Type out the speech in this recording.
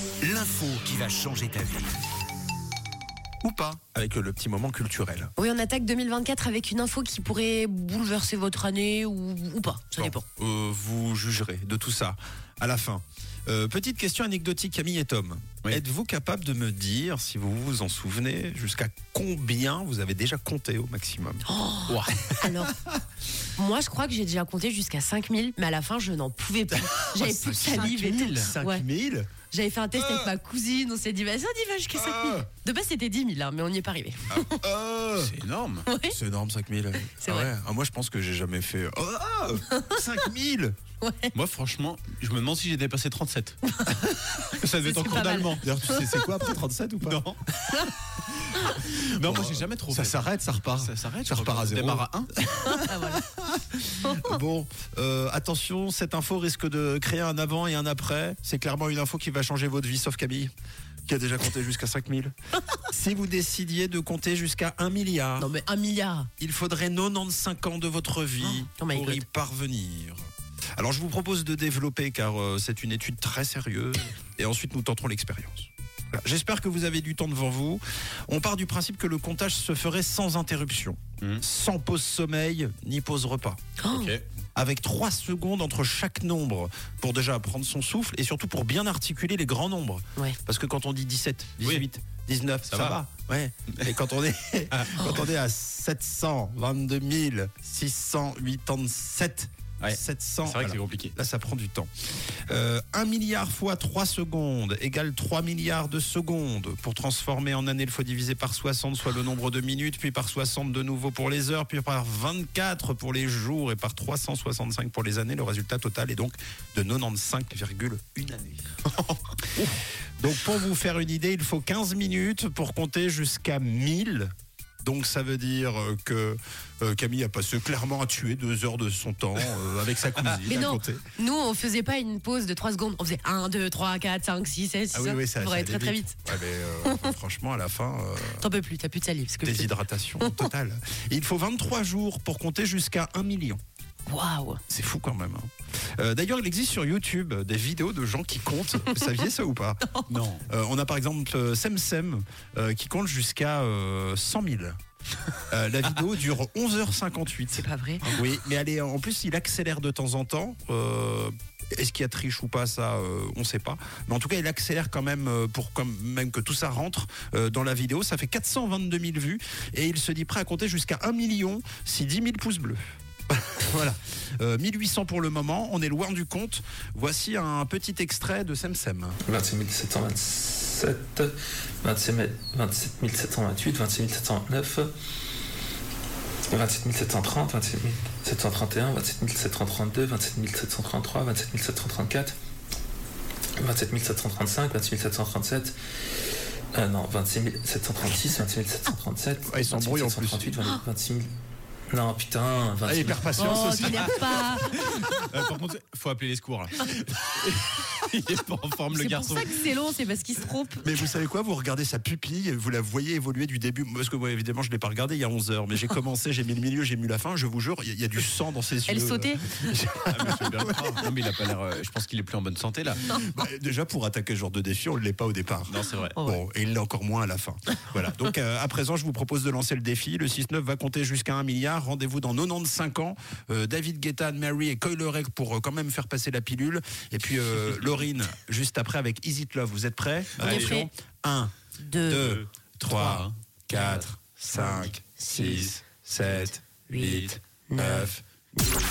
L'info qui va changer ta vie. Ou pas, avec euh, le petit moment culturel. Oui, on attaque 2024 avec une info qui pourrait bouleverser votre année ou, ou pas, ça Bon, dépend. euh, vous jugerez de tout ça à la fin. Euh, petite question anecdotique, Camille et Tom. Oui. Êtes-vous capable de me dire, si vous vous en souvenez, jusqu'à combien vous avez déjà compté au maximum Oh, Alors, moi, je crois que j'ai déjà compté jusqu'à 5000, mais à la fin, je n'en pouvais plus. J'avais plus de salive et tout. Ouais. 5000 J'avais fait un test Ah. avec ma cousine, on s'est dit, vas-y, on y va jusqu'à 5000. De base, c'était 10 000, hein, mais on n'y est pas arrivé. C'est énorme. Ouais. Euh, C'est énorme, 5000. C'est vrai. Ah, moi, je pense que j'ai jamais fait. Ah 5000 Moi, franchement, je me demande si j'ai dépassé 37. ça devait C'est être en pas cours mal. d'allemand. D'ailleurs, tu sais, c'est quoi après 37 ou pas Non. non, moi, Bon, j'ai jamais trop. Ça fait. s'arrête, ça repart. Ça s'arrête, Ça je repart crois à qu'on zéro. démarre à 1. Ah, voilà. Bon, euh, attention, cette info risque de créer un avant et un après. C'est clairement une info qui va changer votre vie, sauf Camille, qui a déjà compté jusqu'à 5000. si vous décidiez de compter jusqu'à 1 milliard, Non, mais un milliard. il faudrait 95 ans de votre vie Oh, oh my pour y God. parvenir. Alors je vous propose de développer car euh, c'est une étude très sérieuse et ensuite nous tenterons l'expérience. Voilà. J'espère que vous avez du temps devant vous. On part du principe que le comptage se ferait sans interruption, Mhm. sans pause sommeil ni pause repas Oh, avec 3 secondes entre chaque nombre pour déjà prendre son souffle et surtout pour bien articuler les grands nombres. Ouais. Parce que quand on dit 17, Oui. 18, 19, ça, Ça va. va. Ah. Ouais. Et quand on est, quand on est à 722 687, Ouais. 700, C'est vrai que voilà. c'est compliqué. Là, ça prend du temps. Euh, 1 milliard fois 3 secondes égale 3 milliards de secondes. Pour transformer en année, il faut diviser par 60, soit le nombre de minutes, puis par 60 de nouveau pour les heures, puis par 24 pour les jours et par 365 pour les années. Le résultat total est donc de 95,1 année. donc, pour vous faire une idée, il faut 15 minutes pour compter jusqu'à 1000. Donc ça veut dire euh, que euh, Camille a passé clairement à tuer deux heures de son temps euh, avec sa cousine. Mais à non, compter. nous, on faisait pas une pause de 3 secondes. On faisait 1, 2, 3, 4, 5, 6, 7, 6. Ah oui, oui, ça, ça allait très, très vite. Ouais, mais, euh, franchement, à la fin, euh, T'en peux plus, t'as plus de salive. c'est ce que je te dis. déshydratation totale. Et il faut 23 jours pour compter jusqu'à 1 million. Waouh. C'est fou quand même. hein. Euh, D'ailleurs, il existe sur YouTube des vidéos de gens qui comptent. Vous saviez ça ou pas Non. Euh, On a par exemple euh, Sem Sem euh, qui compte jusqu'à euh, 100 000. Euh, la vidéo dure 11h58. C'est pas vrai. Oui, mais allez, en plus, il accélère de temps en temps. Euh, Est-ce qu'il y a triche ou pas, ça, euh, on ne sait pas. Mais en tout cas, il accélère quand même euh, pour quand même que tout ça rentre euh, dans la vidéo. Ça fait 422 000 vues et il se dit prêt à compter jusqu'à 1 million si 10 000 pouces bleus. voilà. Euh, 1800 pour le moment, on est loin du compte. Voici un petit extrait de Sem Sem. 26 727, 27 728, 26 729, 27 730, 27 731, 27 732, 27 733, 27 734, 27 735, 27 737, euh, non, 26 736, 27 737, Ah, ils s'embrouillent en plus. Ah, 738, 26 000 non, putain, 26 000. patience Oh, t'énerve pas. Euh, par contre, faut appeler les secours là. Il est pas en forme le C'est pour garçon. ça que c'est long, c'est parce qu'il se trompe. Mais vous savez quoi Vous regardez sa pupille, vous la voyez évoluer du début. Parce que moi, évidemment, je ne l'ai pas regardée il y a 11 heures. Mais j'ai commencé, j'ai mis le milieu, j'ai mis la fin. Je vous jure, il y a- il y, a du sang dans ses yeux. Elle sautait. Ah, mais je veux bien le croire. Non, mais il a pas l'air. euh, je pense qu'il est plus en bonne santé là. Bah, déjà, pour attaquer ce genre de défi, on ne l'est pas au départ. Non, c'est vrai. Oh, ouais. Bon, et il l'est encore moins à la fin. Voilà. Donc, euh, à présent, je vous propose de lancer le défi. Le 6-9 va compter jusqu'à 1 milliard. Rendez-vous dans 95 ans. Euh, David Guetta, Mary et Coilerec pour euh, quand même faire passer la pilule. Et puis, euh, Laurine, juste après avec Easy Love. Vous êtes prêts On est prêts. 1, Deux. 2, 3, 4, 5, 6, 7, 8, 9. Dès 6h,